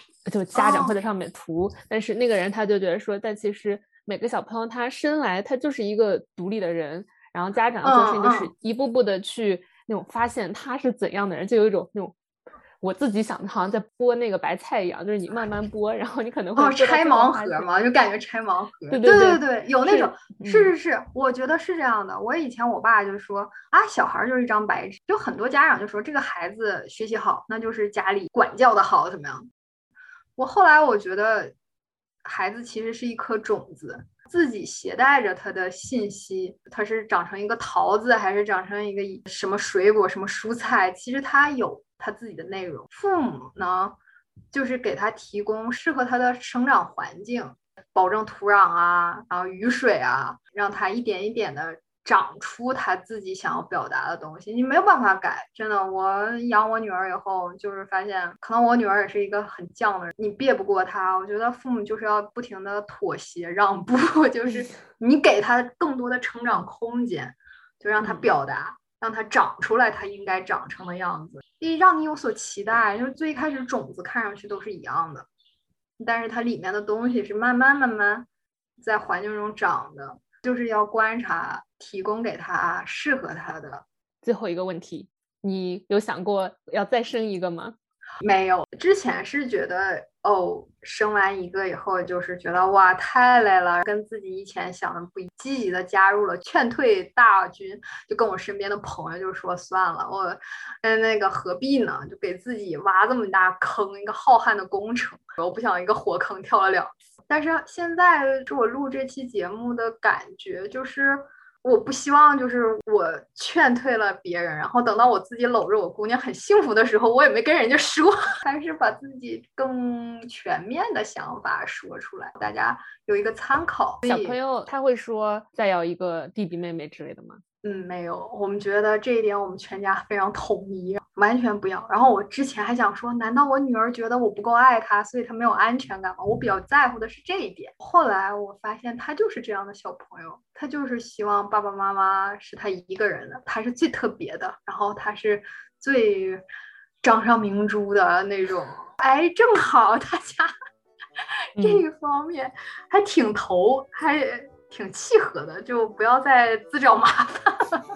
就家长会在上面涂，但是那个人他就觉得说，但其实每个小朋友他生来他就是一个独立的人。然后家长做事情就是一步步的去那种发现他是怎样的人，就有一种那种我自己想的，好像在剥那个白菜一样，就是你慢慢剥，然后你可能会哦拆盲盒嘛，就感觉拆盲盒。对对对对，有那种是是是，我觉得是这样的。我以前我爸就说啊，小孩就是一张白纸，就很多家长就说这个孩子学习好，那就是家里管教的好，怎么样？我后来我觉得孩子其实是一颗种子。自己携带着他的信息，它是长成一个桃子，还是长成一个什么水果、什么蔬菜？其实他有他自己的内容。父母呢，就是给他提供适合他的生长环境，保证土壤啊，然后雨水啊，让他一点一点的。长出他自己想要表达的东西，你没有办法改。真的，我养我女儿以后，就是发现，可能我女儿也是一个很犟的人，你别不过她。我觉得父母就是要不停的妥协让步，就是 你给她更多的成长空间，就让她表达，让她长出来她应该长成的样子，以让你有所期待。就是最开始种子看上去都是一样的，但是它里面的东西是慢慢慢慢在环境中长的。就是要观察，提供给他适合他的。最后一个问题，你有想过要再生一个吗？没有，之前是觉得哦，生完一个以后就是觉得哇太累了，跟自己以前想的不一，积极的加入了劝退大军，就跟我身边的朋友就说算了，我嗯那个何必呢？就给自己挖这么大坑，一个浩瀚的工程，我不想一个火坑跳了两次。但是现在是我录这期节目的感觉就是。我不希望就是我劝退了别人，然后等到我自己搂着我姑娘很幸福的时候，我也没跟人家说，还是把自己更全面的想法说出来，大家有一个参考。小朋友他会说再要一个弟弟妹妹之类的吗？嗯，没有，我们觉得这一点我们全家非常统一，完全不要。然后我之前还想说，难道我女儿觉得我不够爱她，所以她没有安全感吗？我比较在乎的是这一点。后来我发现她就是这样的小朋友，她就是希望爸爸妈妈是她一个人的，她是最特别的，然后她是最掌上明珠的那种。哎，正好大家 这一方面还挺投，还。挺契合的，就不要再自找麻烦了。